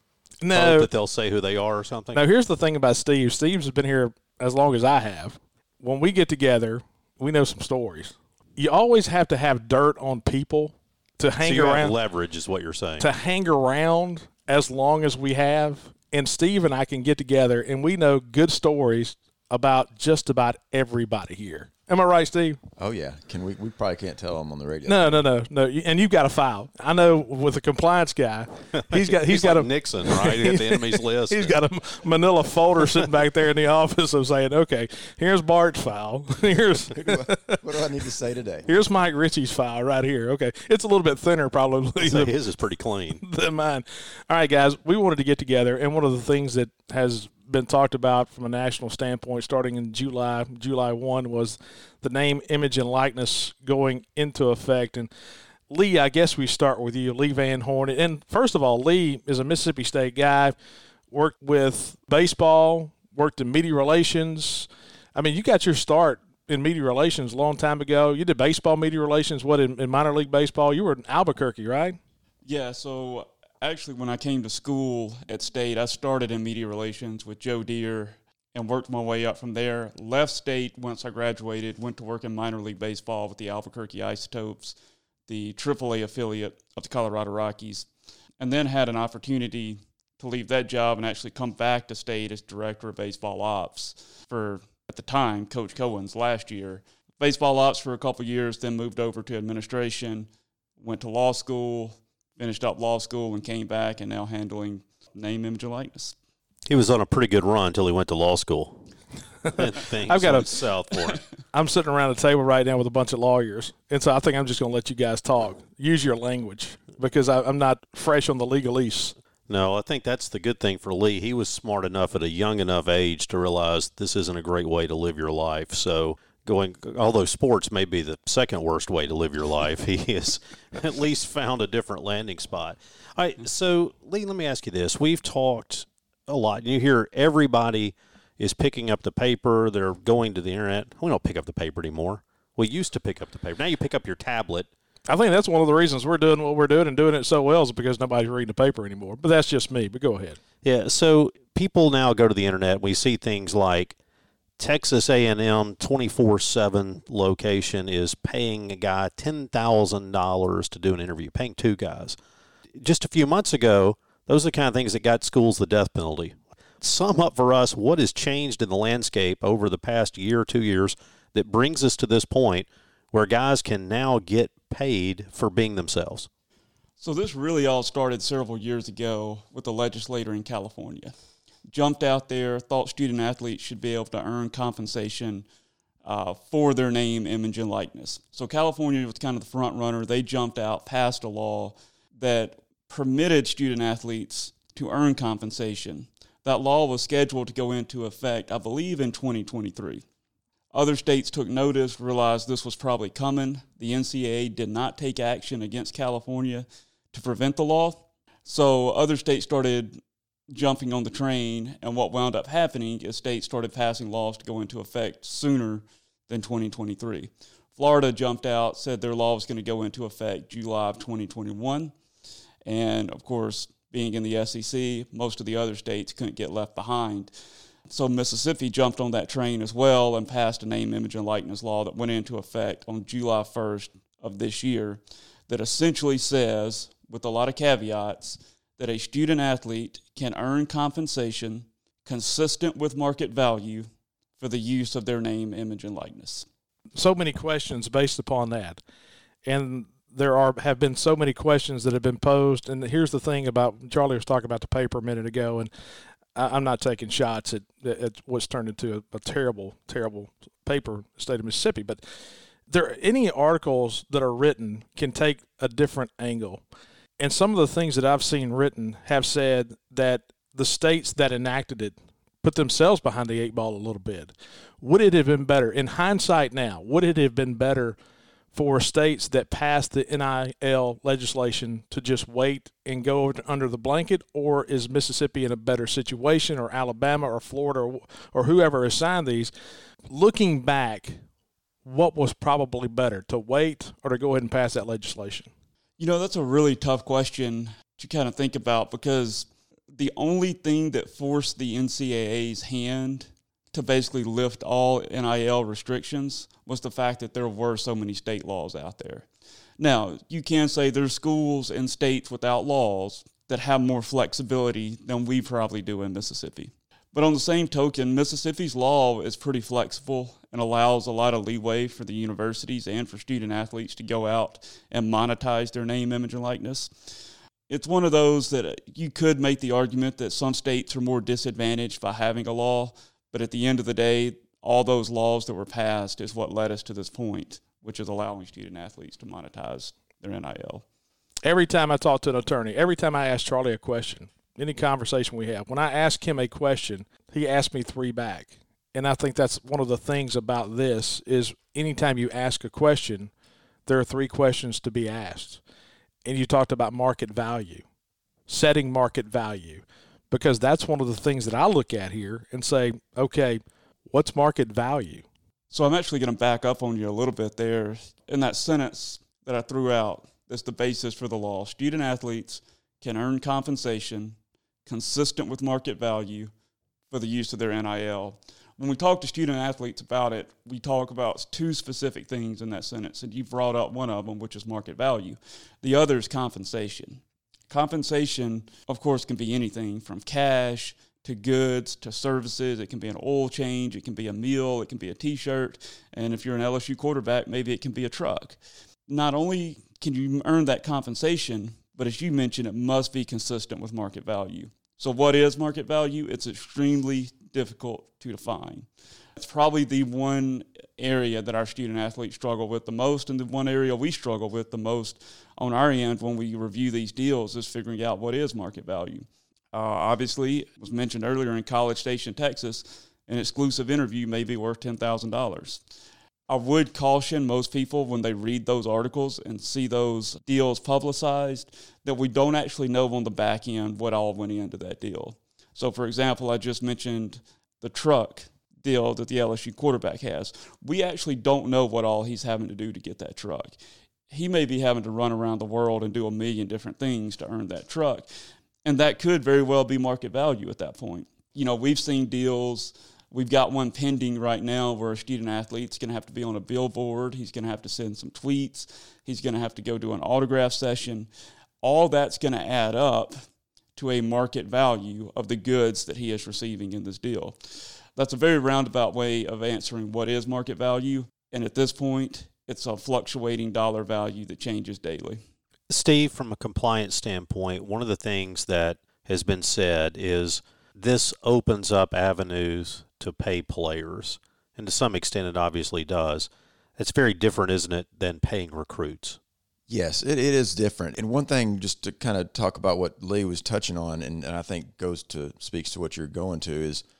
no hope that they'll say who they are or something. Now, here's the thing about Steve. Steve's been here as long as I have. When we get together, we know some stories. You always have to have dirt on people to so hang you have around leverage, is what you're saying. to hang around as long as we have. And Steve and I can get together and we know good stories about just about everybody here. Am I right, Steve? Oh yeah. Can we? We probably can't tell them on the radio. No, no, no, no. And you've got a file. I know with the compliance guy, he's got he's got like a Nixon, right? At the enemy's list. He's got a manila folder sitting back there in the office of saying, "Okay, here's Bart's file. Here's what do I need to say today? here's Mike Ritchie's file right here. Okay, it's a little bit thinner probably So than, his is pretty clean. than mine. All right, guys, we wanted to get together, and one of the things that has been talked about from a national standpoint, starting in July, July one, was the name, image, and likeness going into effect. And Lee, I guess we start with you, Lee Van Horn. And first of all, Lee is a Mississippi State guy, worked with baseball, worked in media relations. I mean, you got your start in media relations a long time ago. You did baseball media relations, what, in, in minor league baseball? You were in Albuquerque, right? Yeah, so actually, when I came to school at State, I started in media relations with Joe Dier and worked my way up from there. Left State once I graduated, went to work in minor league baseball with the Albuquerque Isotopes, the AAA affiliate of the Colorado Rockies, and then had an opportunity to leave that job and actually come back to State as director of baseball ops for, at the time, Coach Cohen's last year. Baseball ops for a couple years, then moved over to administration, went to law school, finished up law school and came back and now handling name, image, and likeness. He was on a pretty good run until he went to law school. I've got a- went south for him. I'm sitting around the table right now with a bunch of lawyers, and so I think I'm just going to let you guys talk. Use your language because I, I'm not fresh on the legalese. No, I think that's the good thing for Lee. He was smart enough at a young enough age to realize this isn't a great way to live your life. So going, although sports may be the second worst way to live your life, he has at least found a different landing spot. All right, so Lee, let me ask you this: We've talked a lot. You hear everybody is picking up the paper. They're going to the internet. We don't pick up the paper anymore. We used to pick up the paper. Now you pick up your tablet. I think that's one of the reasons we're doing what we're doing and doing it so well is because nobody's reading the paper anymore. But that's just me. But go ahead. Yeah, so people now go to the internet. We see things like Texas A&M 24/7 location is paying a guy $10,000 to do an interview, paying two guys. Just a few months ago, those are the kind of things that got schools the death penalty. Sum up for us what has changed in the landscape over the past year or two years that brings us to this point where guys can now get paid for being themselves. So this really all started several years ago with a legislator in California. Jumped out there, thought student athletes should be able to earn compensation uh, for their name, image, and likeness. So California was kind of the front runner. They jumped out, passed a law that permitted student athletes to earn compensation. That law was scheduled to go into effect, I believe, in 2023. Other states took notice, realized this was probably coming. The NCAA did not take action against California to prevent the law. So other states started jumping on the train, and what wound up happening is states started passing laws to go into effect sooner than 2023. Florida jumped out, said their law was going to go into effect July of 2021. And of course, being in the SEC, most of the other states couldn't get left behind. So Mississippi jumped on that train as well and passed a name, image, and likeness law that went into effect on July 1st of this year that essentially says, with a lot of caveats, that a student athlete can earn compensation consistent with market value for the use of their name, image, and likeness. So many questions based upon that, and there are have been so many questions that have been posed. And here's the thing about Charlie was talking about the paper a minute ago, and I, I'm not taking shots at, at what's turned into a, a terrible, terrible paper, state of Mississippi, but there any articles that are written can take a different angle. And some of the things that I've seen written have said that the states that enacted it put themselves behind the eight ball a little bit. Would it have been better, in hindsight now, would it have been better for states that passed the NIL legislation to just wait and go under the blanket, or is Mississippi in a better situation, or Alabama, or Florida, or, or whoever assigned these? Looking back, what was probably better, to wait or to go ahead and pass that legislation? You know, that's a really tough question to kind of think about because the only thing that forced the NCAA's hand to basically lift all NIL restrictions was the fact that there were so many state laws out there. Now, you can say there's schools and states without laws that have more flexibility than we probably do in Mississippi. But on the same token, Mississippi's law is pretty flexible and allows a lot of leeway for the universities and for student athletes to go out and monetize their name, image, and likeness. It's one of those that uh, you could make the argument that some states are more disadvantaged by having a law, but at the end of the day, all those laws that were passed is what led us to this point, which is allowing student athletes to monetize their NIL. Every time I talk to an attorney, every time I ask Charlie a question, any conversation we have, when I ask him a question, he asks me three back. And I think that's one of the things about this is anytime you ask a question, there are three questions to be asked. And you talked about market value, setting market value, because that's one of the things that I look at here and say, okay, what's market value? So I'm actually going to back up on you a little bit there. In that sentence that I threw out, that's the basis for the law. Student athletes can earn compensation consistent with market value for the use of their NIL. When we talk to student athletes about it, we talk about two specific things in that sentence, and you brought up one of them, which is market value. The other is compensation. Compensation, of course, can be anything from cash to goods to services. It can be an oil change, it can be a meal, it can be a t shirt, and if you're an LSU quarterback, maybe it can be a truck. Not only can you earn that compensation, but as you mentioned, it must be consistent with market value. So, what is market value? It's extremely difficult to define. It's probably the one area that our student athletes struggle with the most, and the one area we struggle with the most on our end when we review these deals is figuring out what is market value. Uh, obviously, it was mentioned earlier in College Station, Texas, an exclusive interview may be worth $10,000. I would caution most people when they read those articles and see those deals publicized that we don't actually know on the back end what all went into that deal. So, for example, I just mentioned the truck deal that the LSU quarterback has. We actually don't know what all he's having to do to get that truck. He may be having to run around the world and do a million different things to earn that truck. And that could very well be market value at that point. You know, we've seen deals We've got one pending right now where a student athlete's going to have to be on a billboard. He's going to have to send some tweets. He's going to have to go do an autograph session. All that's going to add up to a market value of the goods that he is receiving in this deal. That's a very roundabout way of answering what is market value. And at this point, it's a fluctuating dollar value that changes daily. Steve, from a compliance standpoint, one of the things that has been said is this opens up avenues to pay players, and to some extent it obviously does. It's very different, isn't it, than paying recruits? Yes, it, it is different. And one thing, just to kind of talk about what Lee was touching on, and, and I think goes to speaks to what you're going to, is